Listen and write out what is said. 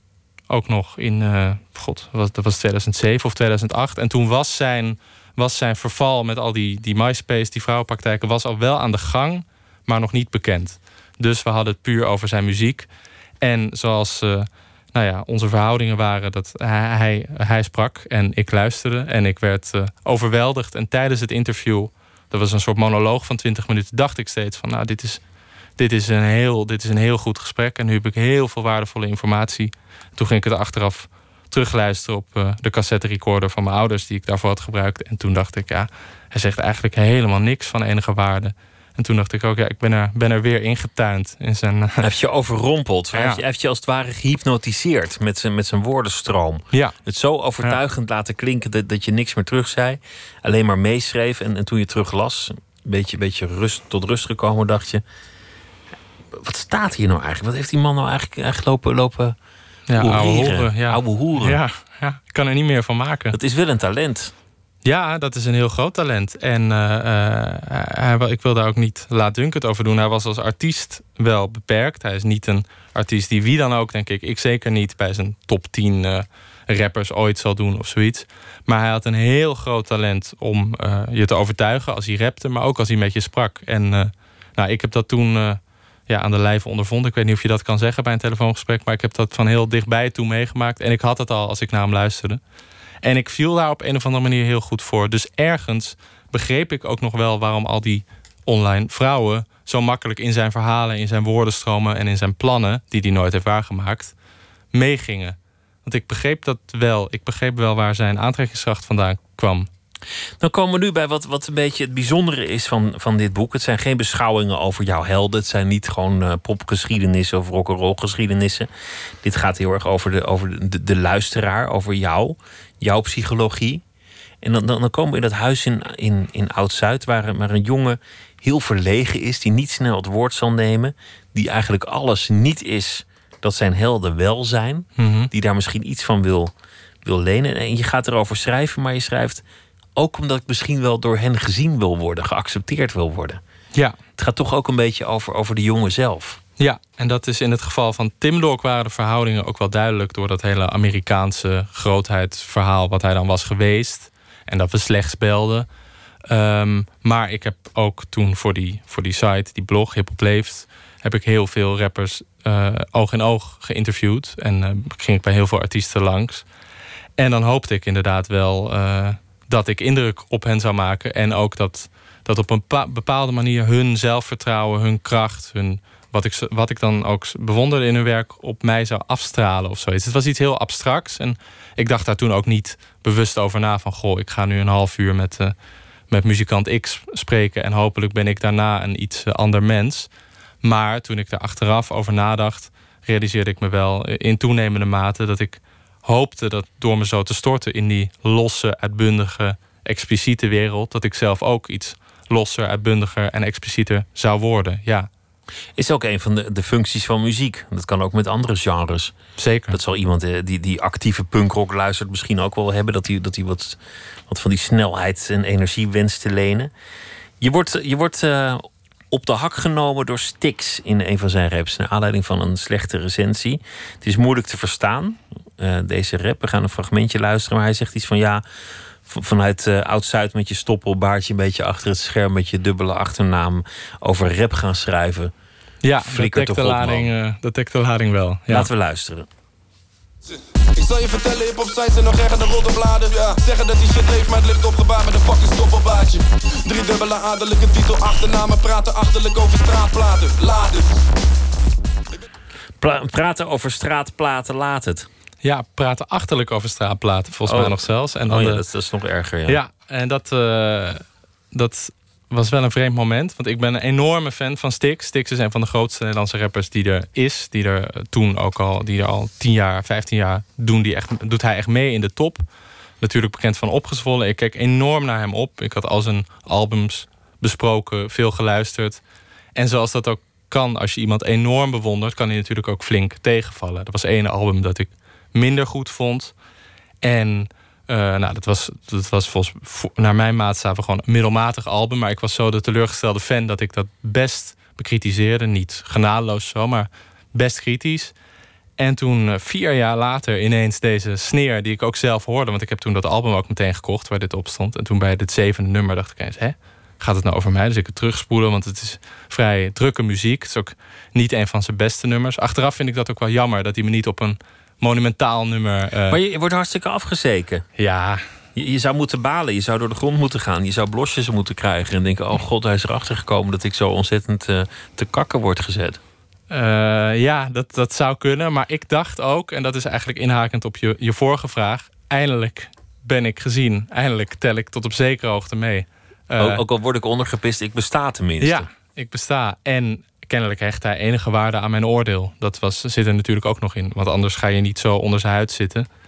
Ook nog in, god, dat was 2007 of 2008. En toen was zijn, was zijn verval met al die, die MySpace, die vrouwenpraktijken, was al wel aan de gang, maar nog niet bekend. Dus we hadden het puur over zijn muziek. En zoals nou ja, onze verhoudingen waren, dat hij, hij, sprak en ik luisterde. En ik werd uh, overweldigd. En tijdens het interview, dat was een soort monoloog van 20 minuten, dacht ik steeds van, nou, dit is, dit is, een, heel, dit is een heel goed gesprek. En nu heb ik heel veel waardevolle informatie. Toen ging ik het achteraf terugluisteren op uh, de cassette recorder van mijn ouders, die ik daarvoor had gebruikt. En toen dacht ik, ja, hij zegt eigenlijk helemaal niks van enige waarde. En toen dacht ik ook, ja, ik ben er, ben er weer ingetuind. In zijn, uh, hij heeft je overrompeld. Ja. Hij, heeft je, hij heeft je als het ware gehypnotiseerd met zijn, met zijn woordenstroom. Ja. Het zo overtuigend ja. laten klinken dat, dat je niks meer terug zei. Alleen maar meeschreef. En, en toen je terug las, een beetje, beetje rust, tot rust gekomen, dacht je... Wat staat hier nou eigenlijk? Wat heeft die man nou eigenlijk, eigenlijk lopen... lopen ja, ouwe hoeren. Ja. Ouwe hoeren. Ja, ja, ik kan er niet meer van maken. Dat is wel een talent. Ja, dat is een heel groot talent. En hij, ik wil daar ook niet laatdunkend over doen. Hij was als artiest wel beperkt. Hij is niet een artiest die wie dan ook, denk ik, ik zeker niet bij zijn top 10 rappers ooit zal doen of zoiets. Maar hij had een heel groot talent om je te overtuigen als hij rapte, maar ook als hij met je sprak. En nou, ik heb dat toen ja, aan de lijve ondervond. Ik weet niet of je dat kan zeggen bij een telefoongesprek, maar ik heb dat van heel dichtbij toen meegemaakt. En ik had het al als ik naar hem luisterde. En ik viel daar op een of andere manier heel goed voor. Dus ergens begreep ik ook nog wel waarom al die online vrouwen zo makkelijk in zijn verhalen, in zijn woordenstromen en in zijn plannen, die hij nooit heeft waargemaakt, meegingen. Want ik begreep dat wel. Ik begreep wel waar zijn aantrekkingskracht vandaan kwam. Dan komen we nu bij wat, wat een beetje het bijzondere is van, van dit boek. Het zijn geen beschouwingen over jouw helden. Het zijn niet gewoon uh, popgeschiedenissen of rock'n'roll geschiedenissen. Dit gaat heel erg over de, over de, de luisteraar, over jou, jouw psychologie. En dan, dan, dan komen we in dat huis in, in, in Oud-Zuid, waar, waar een jongen heel verlegen is, die niet snel het woord zal nemen, die eigenlijk alles niet is dat zijn helden wel zijn, mhm. die daar misschien iets van wil, wil lenen. En je gaat erover schrijven, maar je schrijft ook omdat ik misschien wel door hen gezien wil worden, geaccepteerd wil worden. Ja. Het gaat toch ook een beetje over, over de jongen zelf. Ja, en dat is in het geval van Tim waren de verhoudingen ook wel duidelijk door dat hele Amerikaanse grootheidsverhaal wat hij dan was geweest. En dat we slechts belden. Ehm, maar ik heb ook toen voor die, voor die site, die blog Hip Hop Leeft, heb ik heel veel rappers uh, oog in oog geïnterviewd. En uh, ging ik bij heel veel artiesten langs. En dan hoopte ik inderdaad wel uh, dat ik indruk op hen zou maken. En ook dat, dat op een bepaalde manier hun zelfvertrouwen, hun kracht, hun, wat, ik, wat ik dan ook bewonderde in hun werk, op mij zou afstralen of zoiets. Het was iets heel abstracts. En ik dacht daar toen ook niet bewust over na van goh, ik ga nu een half uur met, uh, met muzikant X spreken. En hopelijk ben ik daarna een iets uh, ander mens. Maar toen ik er achteraf over nadacht, realiseerde ik me wel in toenemende mate dat ik hoopte dat door me zo te storten in die losse, uitbundige, expliciete wereld, dat ik zelf ook iets losser, uitbundiger en explicieter zou worden. Ja. Is ook een van de, de functies van muziek. Dat kan ook met andere genres. Zeker. Dat zal iemand eh, die, die actieve punkrock luistert misschien ook wel hebben. Dat hij, dat wat, wat van die snelheid en energie wenst te lenen. Je wordt, je wordt uh, op de hak genomen door Stix in een van zijn raps. Naar aanleiding van een slechte recensie. Het is moeilijk te verstaan, uh, deze rap. We gaan een fragmentje luisteren. Maar hij zegt iets van ja. Vanuit uh, Oud-Zuid met je stoppelbaardje een beetje achter het scherm met je dubbele achternaam over rap gaan schrijven. Ja, dat dekt, de lading, uh, dat dekt de lading wel. Ja. Laten we luisteren. Ik zal je vertellen, hip-hop sites zijn nog erger dan roddelbladen. Ja. Zeggen dat die shit leeft, maar het ligt opgebaard met een fucking stoppelbaardje. Drie dubbele adellijke titel, achternamen, praten achterlijk over straatplaten. Laat het. Pra praten over straatplaten, laat het. Ja, praten achterlijk over straatplaten, volgens mij Oh. nog zelfs. En Oh ja, de- dat, dat is nog erger. Ja. Ja, en dat, eh, dat was wel een vreemd moment. Want ik ben een enorme fan van Stix. Stix is een van de grootste Nederlandse rappers die er is. Die er toen ook al, die er al 10 jaar, 15 jaar doen die echt, doet hij echt mee in de top. Natuurlijk bekend van Opgezwollen. Ik keek enorm naar hem op. Ik had al zijn albums besproken, veel geluisterd. En zoals dat ook kan, als je iemand enorm bewondert, kan hij natuurlijk ook flink tegenvallen. Er was één album dat ik minder goed vond. En eh, nou, dat was, dat was volgens, vo- naar mijn maatstaven gewoon een middelmatig album. Maar ik was zo de teleurgestelde fan dat ik dat best bekritiseerde. Niet genadeloos zo, maar best kritisch. En toen eh, vier jaar later ineens deze sneer die ik ook zelf hoorde. Want ik heb toen dat album ook meteen gekocht waar dit op stond. En toen bij dit zevende nummer dacht ik eens, hè? Gaat het nou over mij? Dus ik het terugspoelen, want het is vrij drukke muziek. Het is ook niet een van zijn beste nummers. Achteraf vind ik dat ook wel jammer dat hij me niet op een monumentaal nummer. eh, Maar je, wordt hartstikke afgezeken. ja, Je, je zou moeten balen, je zou door de grond moeten gaan. Je zou blosjes moeten krijgen en denken... oh god, hij is erachter gekomen dat ik zo ontzettend eh, te kakken word gezet. Eh, ja, dat, dat zou kunnen. Maar ik dacht ook, en dat is eigenlijk inhakend op je, je vorige vraag. Eindelijk ben ik gezien. Eindelijk tel ik tot op zekere hoogte mee. Ook, ook al word ik ondergepist, ik besta tenminste. ja, ik besta. En kennelijk hecht hij enige waarde aan mijn oordeel. Dat was, zit er natuurlijk ook nog in. Want anders ga je niet zo onder zijn huid zitten.